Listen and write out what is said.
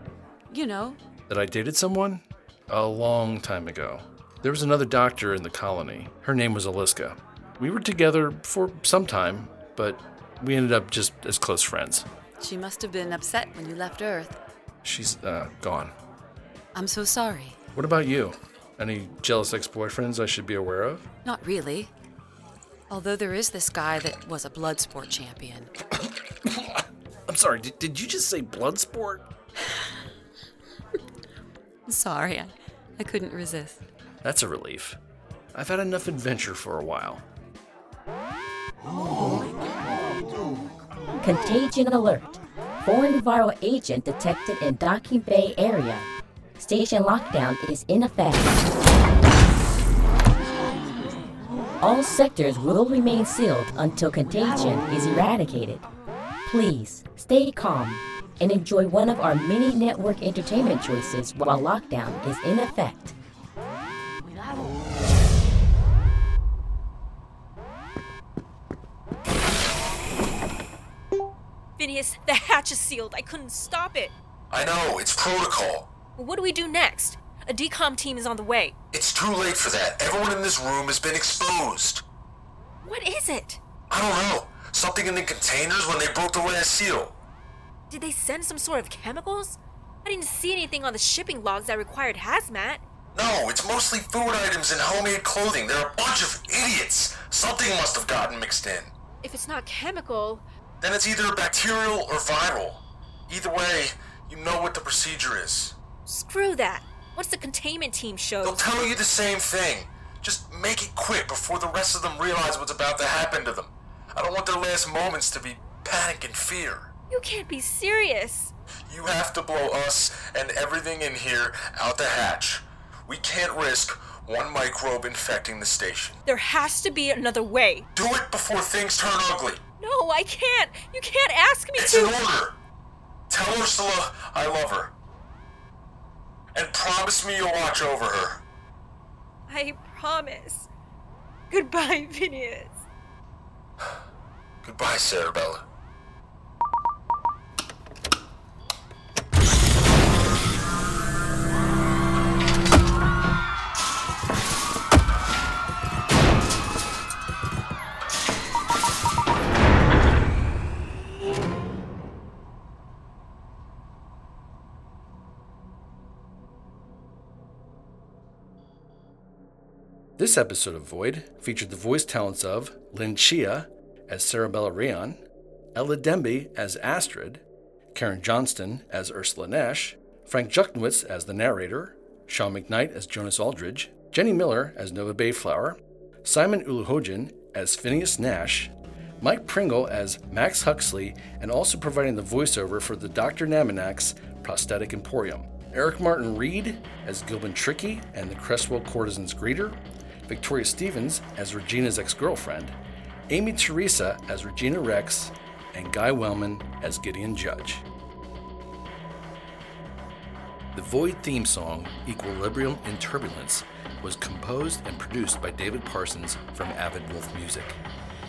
You know, That I dated someone? A long time ago. There was another doctor in the colony. Her name was Aliska. We were together for some time, but we ended up just as close friends. she must have been upset when you left Earth. She's uh, gone. I'm so sorry. What about you? Any jealous ex boyfriends I should be aware of? Not really. Although there is this guy that was a blood sport champion. I'm sorry, did, did you just say blood sport? I'm sorry, I, I couldn't resist. That's a relief. I've had enough adventure for a while. Contagion alert. Foreign viral agent detected in Docking Bay area. Station lockdown is in effect. All sectors will remain sealed until contagion is eradicated. Please stay calm and enjoy one of our many network entertainment choices while lockdown is in effect. Phineas, the hatch is sealed. I couldn't stop it. I know, it's protocol. What do we do next? A decom team is on the way. It's too late for that. Everyone in this room has been exposed. What is it? I don't know. Something in the containers when they broke the last seal. Did they send some sort of chemicals? I didn't see anything on the shipping logs that required hazmat. No, it's mostly food items and homemade clothing. They're a bunch of idiots. Something must have gotten mixed in. If it's not chemical, Then it's either bacterial or viral. Either way, you know what the procedure is. screw that. What's the containment team show? Tell you the same thing. Just make it quick before the rest of them realize what's about to happen to them. I don't want their last moments to be panic and fear. You can't be serious. You have to blow us and everything in here out the hatch. We can't risk one microbe infecting the station. There has to be another way. Do it before things turn ugly. No, I can't. You can't ask me It's to. an order. Tell Ursula I love her. And promise me you'll watch over her. I promise. Goodbye, Phineas. Goodbye, Sarabella. This episode of Void featured the voice talents of Lynn Chia as Sarabella Rayon, Ella Demby as Astrid, Karen Johnston as Ursula Nash, Frank Juchnowitz as the narrator, Sean McKnight as Jonas Aldridge, Jenny Miller as Nova Bayflower, Simon Uluhogen as Phineas Nash, Mike Pringle as Max Huxley, and also providing the voiceover for the Dr. Naminak's Prosthetic Emporium. Eric Martin Reed as Gilbin Tricky and the Cresswell Courtesan's Greeter, Victoria Stevens as Regina's ex girlfriend, Amy Teresa as Regina Rex, and Guy Wellman as Gideon Judge. The Void theme song, Equilibrium and Turbulence, was composed and produced by David Parsons from Avid Wolf Music.